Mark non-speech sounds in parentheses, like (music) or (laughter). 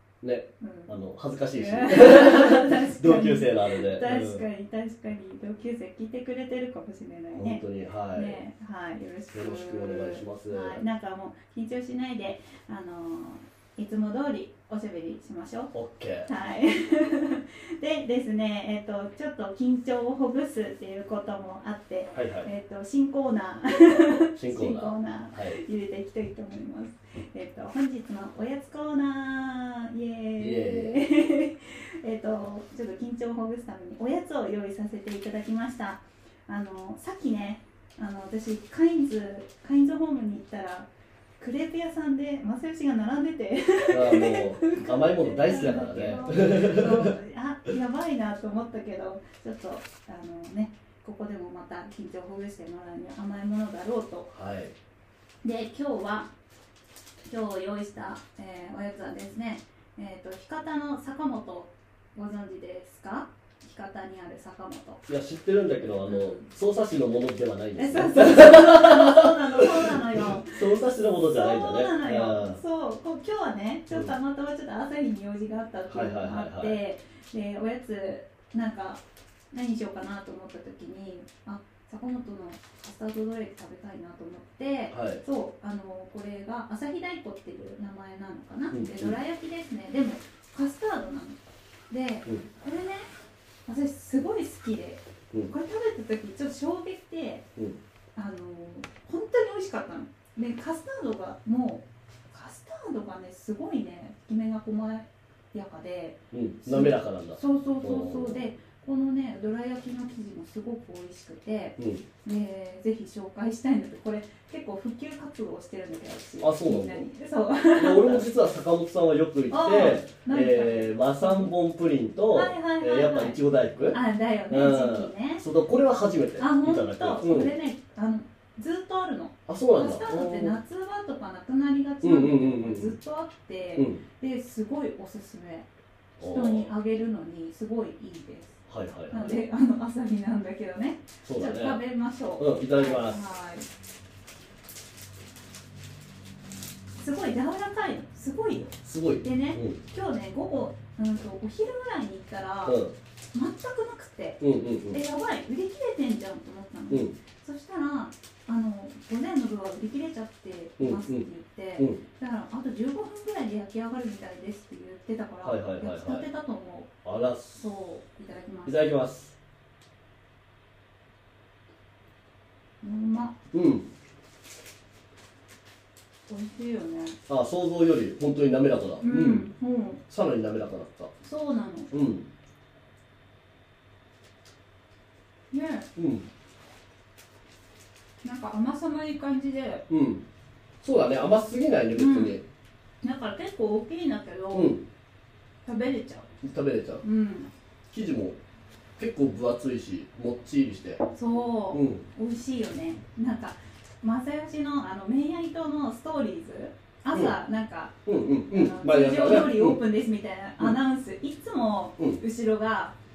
ね、うんあの、恥ずか (laughs) しいし、 (laughs) 同同級生なので。確かうんに確かに同級生聞いてくれてるかもしれない本ね。当に、はい、ねはいよろしくよろしくお願いします。はいなんかもう緊張しないであのーいつも通りおしゃべりしましょう。オッケー。はい。 (laughs) でですねえっ、とちょっと緊張をほぐすっていうこともあって、はいはい。えっ、と新コーナー新コーナ新コー。ーナーはい。入れていきたいと思います。えっ、と本日のおやつコーナー、イエーイ。えっとちょっと緊張をほぐすためにおやつを用意させていただきました。あのさっきね、あの私カインズカインズホームに行ったらクレープ屋さんで正義が並んでて、あもう、甘いもの大好きだか (laughs) らね。そうあやばいなと思ったけど、ちょっとあのねここでもまた緊張をほぐしてもらうには甘いものだろうとはい。で今日は今日用意した、えーおやつはですねえっ、と日方の坂本ご存知ですか日方にある坂本いや知ってるんだけどあの捜査士のものではないんでえすそうねそうそうそうなのそうなのよ捜査士のものそうじゃないんだねなのあよーそうこう今日はねちょっとたまたまちょっと朝日に用事があったっていうのもあっはいはいてでおやつなんか何にしようかなと思った時にあ坂本のカスタードドレーク食べたいなと思ってはいそうあのこれが朝日太鼓っていう名前なのかな、うんでどら焼きですねでもカスタードなのでうんこれね私すごい好きで、うんこれ食べた時ちょっと衝撃で、うんあの本当に美味しかったのでカスタードがもうカスタードがねすごいねきめが細やかでうん滑らかなんだそうそうそうおそうーでこのねどら焼きの生地もすごく美味しくてうんでぜひ紹介したいんだけどこれ結構普及活動をしてるんだけどあそうなんだみにそうで俺も実は坂本さんはよく行あって何食べるえー和三本プリンとはいはいはいえはいーやっぱいちご大福あだよねうん時期ねそうだこれは初めてあいた本当だくこうれんねあのずっとあるのあそうなカんだスタードってうん夏場とかなくなりがちうなんうんだけんうんうどずっんとあってうんですごいおすすめ人にあげるのにすごいいいですはいはいなはのいであの朝日なんだけどねそうじゃだあ食ねべましょううんいただきますはいすごい柔らかいのすごいよすごいでねうん今日ね午後、うん、とお昼ぐらいに行ったら、うん全くなくてうんうんうんえやばい売り切れてんじゃんと思ったの、うんそしたらあの午前の部は売り切れちゃってますって言って、うんうんだからあと15分ぐらいで焼き上がるみたいですって言ってたから、はいはいはいはい焼きたてだと思うあらそういただきまいすただきますうまうん美味しいよねあ想像より本当に滑らかだうん、うんさらに滑らかだったそうなのうんねうんなんか甘さもいい感じでうんそうだね甘すぎないね別にだから結構大きいんだけど、うん、食べれちゃ食べれちゃうううん生地も結構分厚いしもっちりしてそう、うん美味しいよねなんか正義のあの明愛党のストーリーズ朝、なんか、うんうんうんあのまあや通っ常ぱ通りオーねプンですみたいなうんアナウンス、いつもうん後ろが